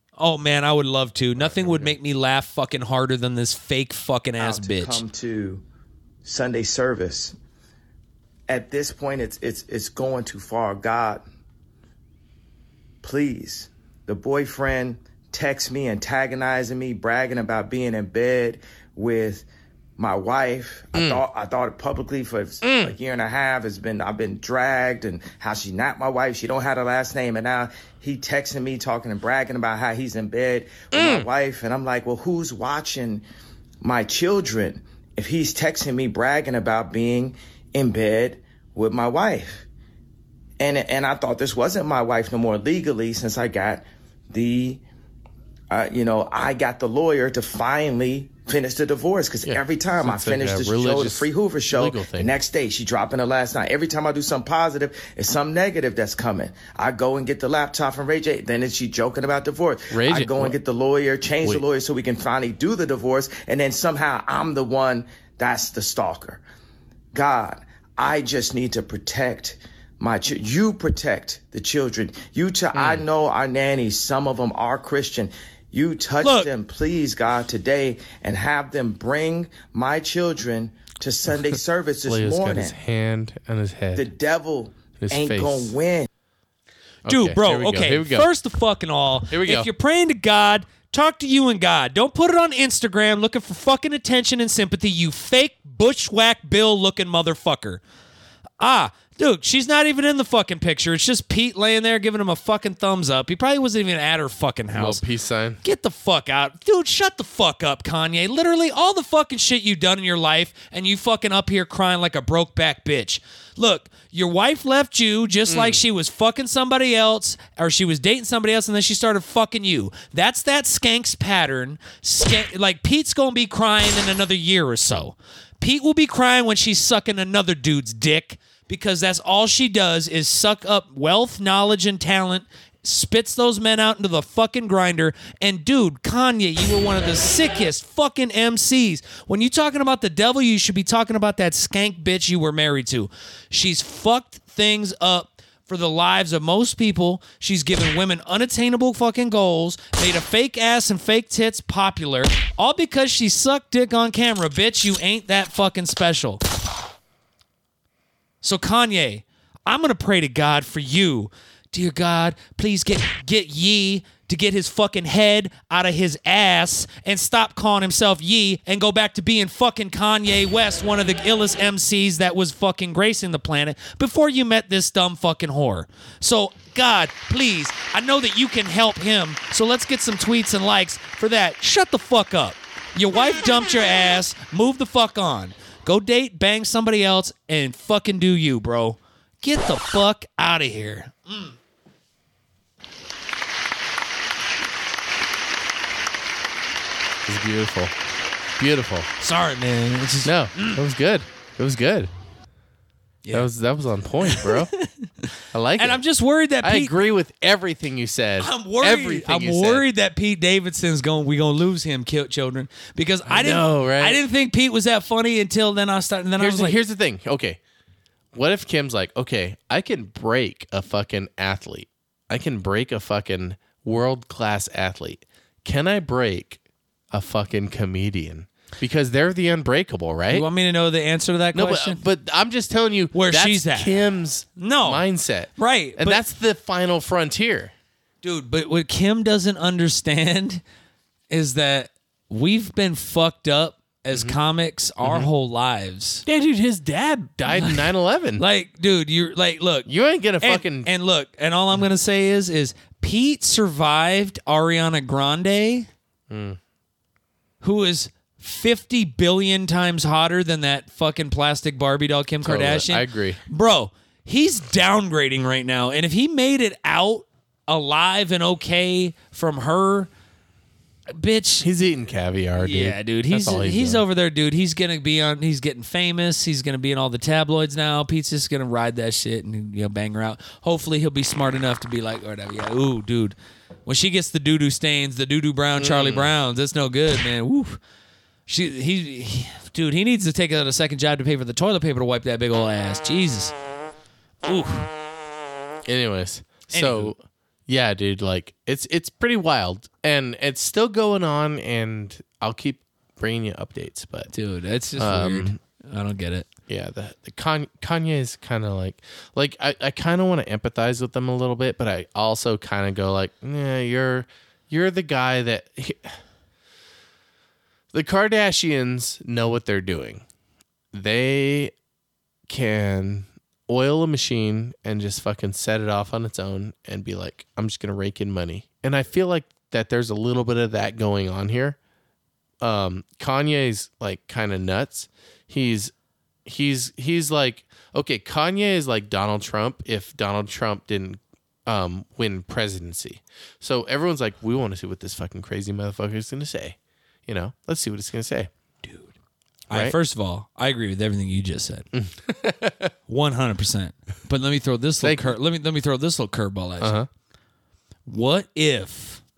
Oh man, I would love to. Nothing would make me laugh fucking harder than this fake fucking ass out to bitch. come to Sunday service. At this point, it's it's it's going too far. God, please. The boyfriend texts me, antagonizing me, bragging about being in bed with my wife. I thought I thought it publicly for a year and a half. It's been I've been dragged and how she's not my wife. She don't have her last name, and now he texting me, talking and bragging about how he's in bed with my wife. And I'm like, well, who's watching? my children if he's texting me bragging about being in bed with my wife. And and I thought this wasn't my wife no more legally since I got the uh, you know, I got the lawyer to finally finish the divorce because every time I It's like finish a the show, the religious Free Hoover show, legal the thing. next day she dropping her last night. Every time I do something positive, it's some negative that's coming. I go and get the laptop from Ray J. Then it's she joking about divorce. Ray I J- go and get the lawyer, change the lawyer so we can finally do the divorce. And then somehow I'm the one that's the stalker. God, I just need to protect my ch- you protect the children you t- i Hmm. know our nannies some of them are christian you touch Look. them please god today and have them bring my children to sunday service Blaze this got morning his hand on his head. the devil His ain't face. gonna win Okay, Dude, here we bro, go, okay. here we go. First of fucking all, Here we if go. you're praying to God, talk to you and God. Don't put it on Instagram looking for fucking attention and sympathy, you fake bushwhack bill looking motherfucker. Ah, dude, she's not even in the fucking picture. It's just Pete laying there giving him a fucking thumbs up. He probably wasn't even at her fucking little house. peace sign. Get the fuck out. Dude, shut the fuck up, Kanye. Literally, all the fucking shit you've done in your life, and you fucking up here crying like a broke back bitch. Look, your wife left you just like she was fucking somebody else, or she was dating somebody else, and then she started fucking you. That's that skank's pattern. Skank, like, Pete's gonna be crying in another year or so. Pete will be crying when she's sucking another dude's dick because that's all she does is suck up wealth, knowledge, and talent, spits those men out into the fucking grinder. And dude, Kanye, you were one of the sickest fucking MCs. When you talking about the devil, you should be talking about that skank bitch you were married to. She's fucked things up for the lives of most people. She's given women unattainable fucking goals, made a fake ass and fake tits popular, all because she sucked dick on camera. Bitch, you ain't that fucking special. So Kanye, I'm gonna pray to God for you, dear God. Please get get Ye to get his fucking head out of his ass and stop calling himself Ye and go back to being fucking Kanye West, one of the illest MCs that was fucking gracing the planet before you met this dumb fucking whore. So God, please, I know that you can help him. So let's get some tweets and likes for that. Shut the fuck up. Your wife dumped your ass. Move the fuck on. Go date, bang somebody else, and fucking do you, bro. Get the fuck out of here. It's beautiful. Beautiful. Sorry, man. It's just, No, that was good. It was good. That was that was on point, bro. I like and it. I'm just worried that I Pete. agree with everything you said. I'm worried. Everything I'm you said. worried that Pete Davidson's going. We gonna lose him, kill children, because I, didn't. know, right? I didn't think Pete was that funny until then. I started. And then I Here's was the, like, here's the thing. Okay, what if Kim's like, okay, I can break a fucking athlete. I can break a fucking world class athlete. Can I break a fucking comedian? Because they're the unbreakable, right? "You want me to know the answer to that No, question?" but, uh, but I'm just telling you Where that's she's at. Kim's No. mindset, Right, And but- that's the final frontier. Dude, but what Kim doesn't understand is that we've been fucked up as comics our whole lives. Mm-hmm. Yeah, dude, his dad died in 9/11. Like, dude, you're like, look, you ain't gonna and, fucking and look, and all I'm gonna say is, is Pete survived Ariana Grande, who is 50 billion times hotter than that fucking plastic Barbie doll Kim Totally. Kardashian. I agree. bro. He's downgrading right now, and if he made it out alive and okay from her, bitch, He's eating caviar, dude. yeah, dude. That's He's all he's, doing. over there, dude. He's gonna be on. He's getting famous. He's gonna be in all the tabloids now. Pete's just gonna ride that shit and you know bang her out. Hopefully, he'll be smart enough to be like, or whatever. Yeah, ooh, dude. When she gets the doo doo stains, the doo doo brown Charlie Mm. Browns, that's no good, man. Woo. She he, he dude. He needs to take out a second job to pay for the toilet paper to wipe that big old ass. Jesus. Ooh. Anyways, so yeah, dude, like it's it's pretty wild, and it's still going on, and I'll keep bringing you updates, but Dude, that's just Um, weird. I don't get it. yeah, the, the Kan- Kanye is kind of like like I, I kind of want to empathize with them a little bit, but I also kind of go like, yeah, you're you're the guy that the Kardashians know what they're doing. They can oil a machine and just fucking set it off on its own and be like, I'm just gonna rake in money. And I feel like that there's a little bit of that going on here. Um, Kanye's like kind of nuts. He's he's he's like okay kanye is like donald trump if donald trump didn't um, win presidency so everyone's like we want to see what this fucking crazy motherfucker is going to say you know let's see what it's going to say I- Right? first of all, I agree with everything you just said, one hundred percent. But let me throw this little cur- let me let me throw this little curveball at you. Uh-huh. What if